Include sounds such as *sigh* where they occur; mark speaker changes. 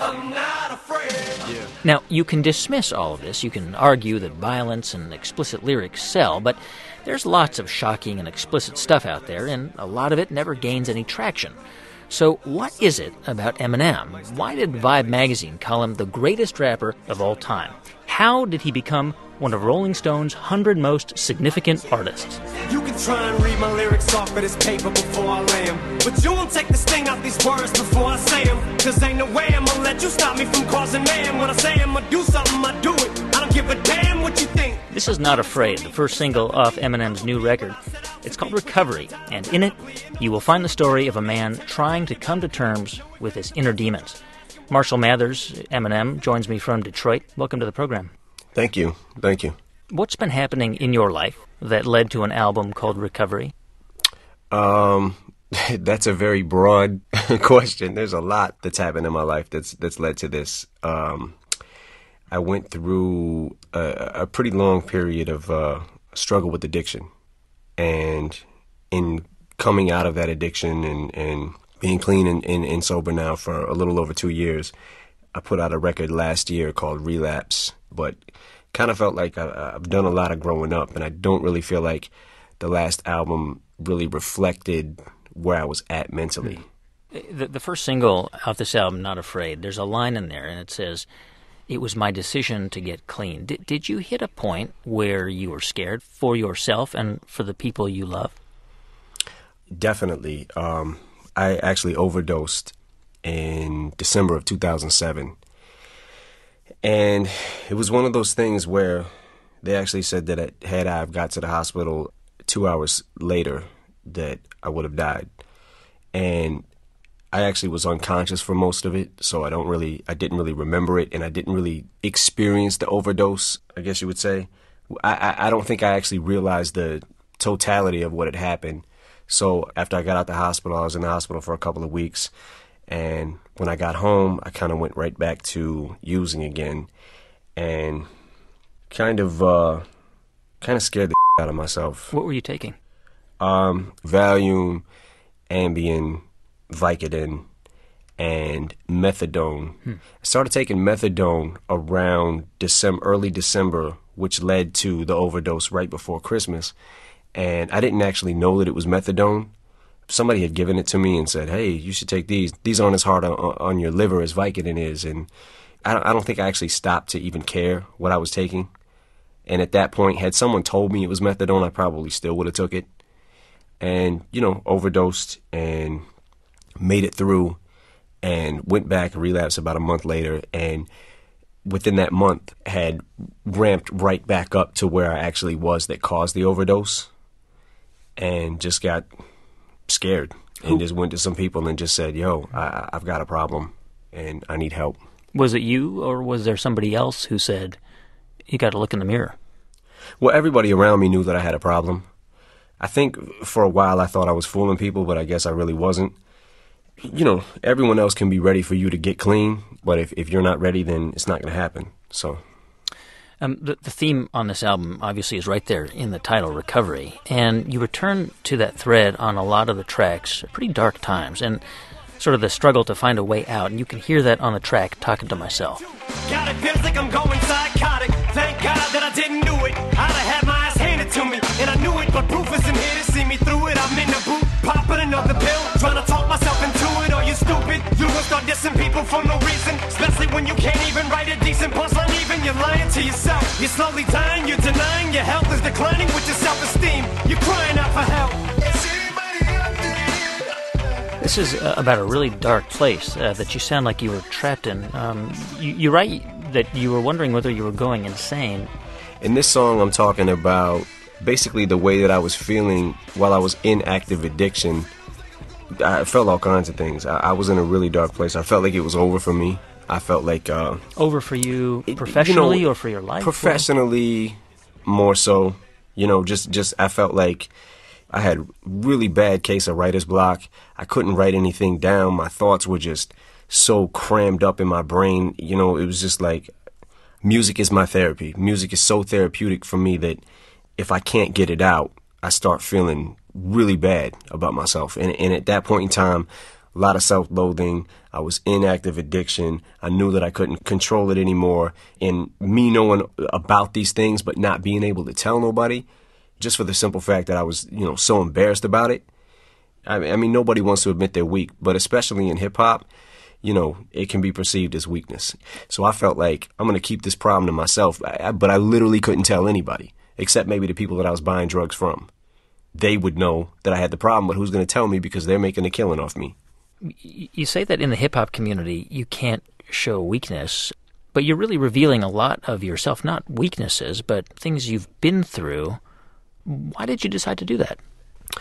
Speaker 1: Now, you can dismiss all of this. You can argue that violence and explicit lyrics sell, but there's lots of shocking and explicit stuff out there, and a lot of it never gains any traction. So, what is it about Eminem? Why did Vibe magazine call him the greatest rapper of all time? How did he become one of Rolling Stone's 100 most significant artists?
Speaker 2: You can try and read my lyrics off of this paper before I lay them. But you won't take out these words before I say them. Cause ain't no way I'm gonna let you stop me from causing. When I say I'm gonna do something, I do it. I don't give a damn what you think.
Speaker 1: This is Not Afraid, the first single off Eminem's new record. It's called Recovery, and in it, you will find the story of a man trying to come to terms with his inner demons. Marshall Mathers, Eminem, joins me from Detroit. Welcome to the program.
Speaker 3: Thank you. Thank you.
Speaker 1: What's been happening in your life that led to an album called Recovery?
Speaker 3: Um, *laughs* that's a very broad *laughs* question. There's a lot that's happened in my life that's that's led to this. Um, I went through a, a pretty long period of uh, struggle with addiction, and in coming out of that addiction and, and being clean and, and, and sober now for a little over two years, I put out a record last year called Relapse, but kind of felt like I, I've done a lot of growing up, and I don't really feel like the last album really reflected where I was at mentally.
Speaker 1: The, the first single off this album, Not Afraid, there's a line in there, and it says, It was my decision to get clean. Did, did you hit a point where you were scared for yourself and for the people you love?
Speaker 3: Definitely. Um, I actually overdosed in December of 2007. And it was one of those things where they actually said that had I got to the hospital two hours later, that I would have died. And I actually was unconscious for most of it, so I don't really, I didn't really remember it, and I didn't really experience the overdose. I guess you would say. I, I, I don't think I actually realized the totality of what had happened. So after I got out the hospital, I was in the hospital for a couple of weeks, and when I got home, I kind of went right back to using again, and kind of, uh, kind of scared the *laughs* out of myself.
Speaker 1: What were you taking?
Speaker 3: Um, Valium, Ambien, Vicodin, and methadone. Hmm. I started taking methadone around December, early December, which led to the overdose right before Christmas. And I didn't actually know that it was methadone. Somebody had given it to me and said, "Hey, you should take these. These aren't as hard on, on your liver as Vicodin is." And I don't, I don't think I actually stopped to even care what I was taking. And at that point, had someone told me it was methadone, I probably still would have took it. And you know, overdosed and made it through, and went back and relapsed about a month later. And within that month, had ramped right back up to where I actually was that caused the overdose, and just got scared and just went to some people and just said, "Yo, I, I've got a problem, and I need help."
Speaker 1: Was it you, or was there somebody else who said, "You got to look in the mirror"?
Speaker 3: Well, everybody around me knew that I had a problem. I think for a while I thought I was fooling people, but I guess I really wasn't. You know, everyone else can be ready for you to get clean, but if, if you're not ready, then it's not going to happen. So.
Speaker 1: Um, the, the theme on this album obviously is right there in the title, Recovery. And you return to that thread on a lot of the tracks, pretty dark times, and sort of the struggle to find a way out. And you can hear that on the track, Talking to Myself.
Speaker 2: Write a punchline. Even you're lying to yourself. You're slowly dying, you're denying your health is declining with your self-esteem. You're crying out for help.
Speaker 1: This is uh, about a really dark place uh, that you sound like you were trapped in. Um, you, you write that you were wondering whether you were going insane.
Speaker 3: In this song, I'm talking about basically the way that I was feeling while I was in active addiction. I felt all kinds of things. I, I was in a really dark place. I felt like it was over for me. I felt like uh,
Speaker 1: Over for you professionally
Speaker 3: you know,
Speaker 1: or for your life?
Speaker 3: professionally more so. You know, just just I felt like I had really bad case of writer's block. I couldn't write anything down. My thoughts were just so crammed up in my brain. You know, it was just like music is my therapy. Music is so therapeutic for me that if I can't get it out, I start feeling really bad about myself. And, and at that point in time, a lot of self loathing. I was in active addiction. I knew that I couldn't control it anymore. And me knowing about these things, but not being able to tell nobody, just for the simple fact that I was, you know, so embarrassed about it. I mean, I mean nobody wants to admit they're weak, but especially in hip hop, you know, it can be perceived as weakness. So I felt like I'm going to keep this problem to myself, but I literally couldn't tell anybody, except maybe the people that I was buying drugs from. They would know that I had the problem, but who's going to tell me because they're making a killing off me?
Speaker 1: You say that in the hip hop community, you can't show weakness, but you're really revealing a lot of yourself, not weaknesses, but things you've been through. Why did you decide to do that?